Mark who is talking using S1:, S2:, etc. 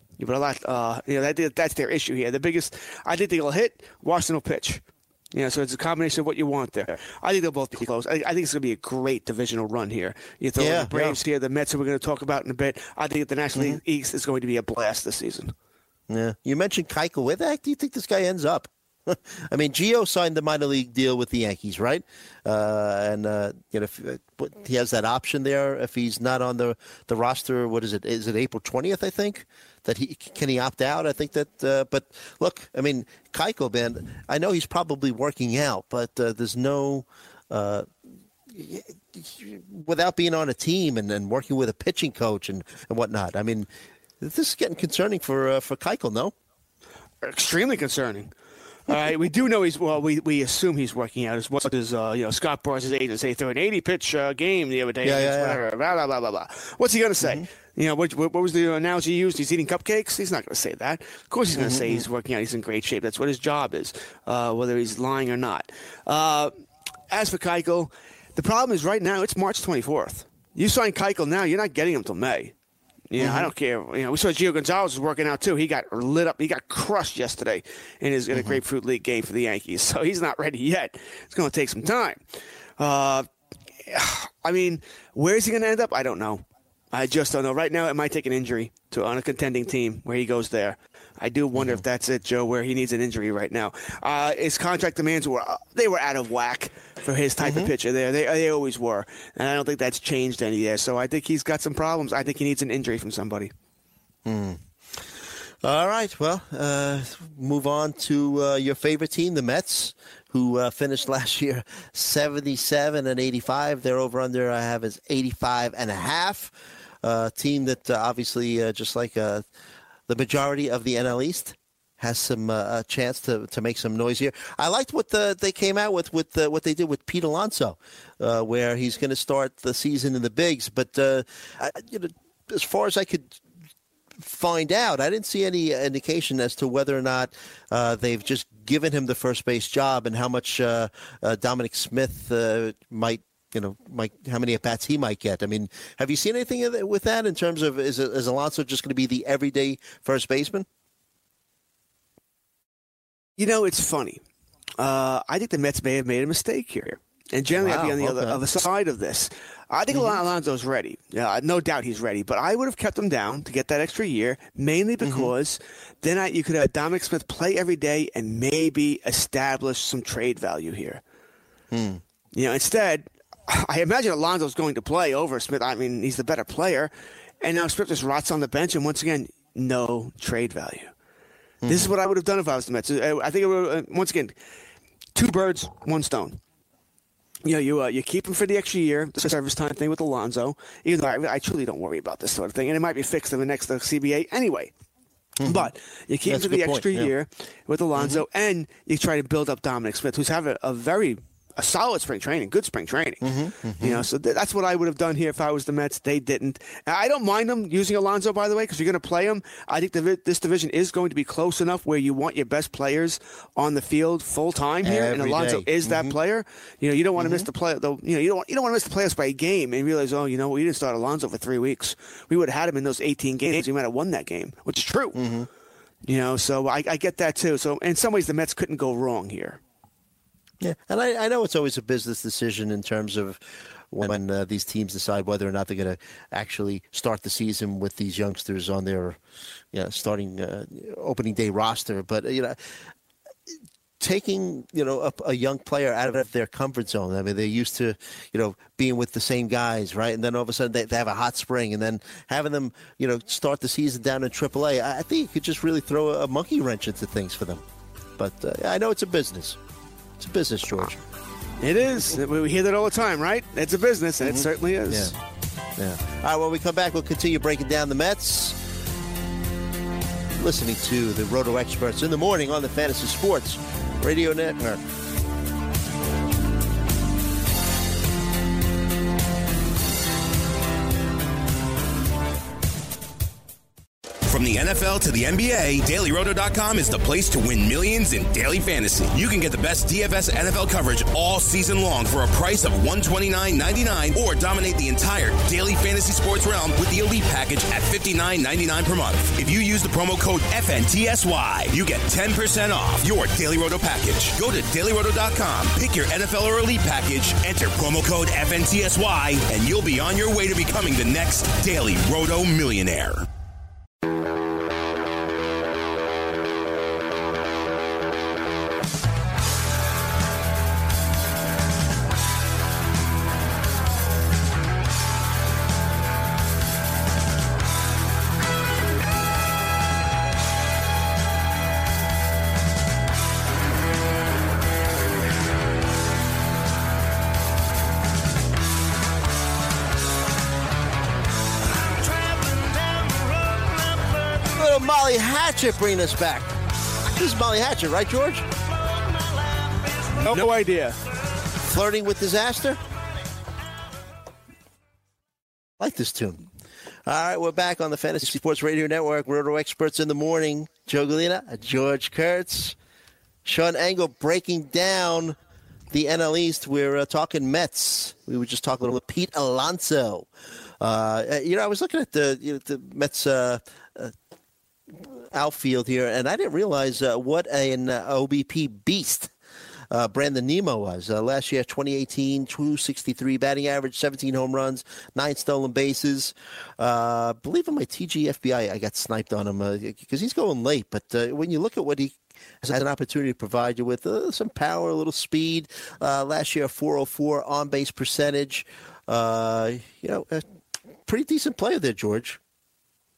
S1: But a lot, uh, you know, that, that's their issue here. The biggest, I think they'll hit. Washington will pitch. You know, so it's a combination of what you want there. I think they'll both be close. I, I think it's going to be a great divisional run here. You throw yeah, the Braves yeah. here, the Mets, who we're going to talk about in a bit. I think the National mm-hmm. League East is going to be a blast this season.
S2: Yeah. You mentioned Keuchel. Where the heck do you think this guy ends up? I mean, Gio signed the minor league deal with the Yankees, right? Uh, and uh, you know, if, uh, he has that option there if he's not on the the roster. What is it? Is it April twentieth? I think that he can he opt out. I think that. Uh, but look, I mean, Keuchel, man, I know he's probably working out, but uh, there's no. Uh, without being on a team and, and working with a pitching coach and, and whatnot, I mean, this is getting concerning for for Keuchel, no?
S1: Extremely concerning. All right, we do know he's well. We, we assume he's working out as well as uh, you know Scott Boras' agent say through an 80 pitch uh, game the other day.
S2: Yeah, yeah, yeah.
S1: Blah, blah blah blah blah. What's he gonna say? Mm-hmm. You know, what, what, was the analogy he used? He's eating cupcakes. He's not going to say that. Of course, he's going to mm-hmm. say he's working out. He's in great shape. That's what his job is, uh, whether he's lying or not. Uh, as for Keuchel, the problem is right now it's March 24th. You sign Keuchel now, you're not getting him till May. You know, I don't care. You know, we saw Gio Gonzalez was working out too. He got lit up. He got crushed yesterday in his in a Grapefruit League game for the Yankees. So he's not ready yet. It's going to take some time. Uh, I mean, where's he going to end up? I don't know. I just don't know. Right now, it might take an injury to on a contending team where he goes there. I do wonder if that's it, Joe, where he needs an injury right now. Uh, his contract demands were they were out of whack for his type of pitcher. There, they they always were, and I don't think that's changed any there. So I think he's got some problems. I think he needs an injury from somebody.
S2: All right. Well, uh, move on to uh, your favorite team, the Mets, who uh, finished last year 77 and 85. Their over under I have is 85 and a half. Uh, team that uh, obviously, uh, just like uh, the majority of the NL East, has some uh, chance to, to make some noise here. I liked what the, they came out with with uh, what they did with Pete Alonso, uh, where he's going to start the season in the bigs. But uh, I, you know, as far as I could find out. I didn't see any indication as to whether or not uh, they've just given him the first base job and how much Dominic Smith might. You know, might how many at bats he might get. I mean, have you seen anything with that in terms of is, is Alonso just going to be the everyday first baseman?
S1: You know, it's funny. Uh, I think the Mets may have made a mistake here. And generally, I'd be on the other,
S2: okay.
S1: other side of this. I think mm-hmm. Alonso's ready. Yeah, no doubt he's ready. But I would have kept him down to get that extra year, mainly mm-hmm. because then I, you could have Dominic Smith play every day and maybe establish some trade value here. Hmm. You know, instead, I imagine Alonso's going to play over Smith. I mean, he's the better player. And now Smith just rots on the bench, and once again, no trade value. This is what I would have done if I was the Mets. Uh, I think it would, uh, once again, two birds, one stone. You know, you uh, you keep him for the extra year, the service time thing with Alonso. Even though I, I truly don't worry about this sort of thing, and it might be fixed in the next uh, CBA anyway. But you keep
S2: That's
S1: him for the
S2: point,
S1: extra
S2: yeah.
S1: year with Alonso, and you try to build up Dominic Smith, who's having a, a very a solid spring training, good spring training. Mm-hmm, mm-hmm. You know, so th- that's what I would have done here if I was the Mets. They didn't. And I don't mind them using Alonso, by the way, because you're going to play him. I think the, this division is going to be close enough where you want your best players on the field full time here, and
S2: Every
S1: Alonso
S2: day.
S1: is that mm-hmm. player. You know, you don't want to miss the play. Though, you know, you don't want, you don't want to miss the playoffs by a game and realize, oh, you know, we didn't start Alonso for three weeks. We would have had him in those 18 games. We might have won that game, which is true. You know, so I, I get that too. So in some ways, the Mets couldn't go wrong here.
S2: Yeah, and I, I know it's always a business decision in terms of when uh, these teams decide whether or not they're going to actually start the season with these youngsters on their you know, starting uh, opening day roster. But you know, taking you know a, a young player out of their comfort zone. I mean, they're used to you know being with the same guys, right? And then all of a sudden they, they have a hot spring, and then having them you know start the season down in AAA. I, I think it could just really throw a, monkey wrench into things for them. But uh, I know it's a business. It's a business, George.
S1: It is. We hear that all the time, right? It's a business, and it mm-hmm. certainly is.
S2: Yeah. Yeah. All right, when we come back, we'll continue breaking down the Mets. Listening to the Roto experts in the morning on the Fantasy Sports Radio Network.
S3: From the NFL to the NBA, DailyRoto.com is the place to win millions in daily fantasy. You can get the best DFS NFL coverage all season long for a price of $129.99 or dominate the entire daily fantasy sports realm with the Elite Package at $59.99 per month. If you use the promo code FNTSY, you get 10% off your Daily Roto package. Go to DailyRoto.com, pick your NFL or Elite package, enter promo code FNTSY, and you'll be on your way to becoming the next Daily Roto millionaire.
S2: Molly Hatchet bringing us back. This is Molly Hatchet, right, George?
S1: No idea.
S2: Flirting with disaster. Like this tune. All right, we're back on the Fantasy Sports Radio Network. Roto experts in the morning. Joe Gallina, George Kurtz, Sean Engel breaking down the NL East. We're uh, talking Mets. We were just talking a little Pete Alonso. Uh, you know, I was looking at the you know, the Mets. Uh, outfield here, and I didn't realize uh, what an uh, OBP beast uh, Brandon Nimmo was. Uh, last year, 2018, 263 batting average, 17 home runs, nine stolen bases. Uh, believe in my TGFBI, I got sniped on him because he's going late. But when you look at what he has an opportunity to provide you with some power, a little speed. last year, 404 on base percentage. you know, pretty decent player there, George.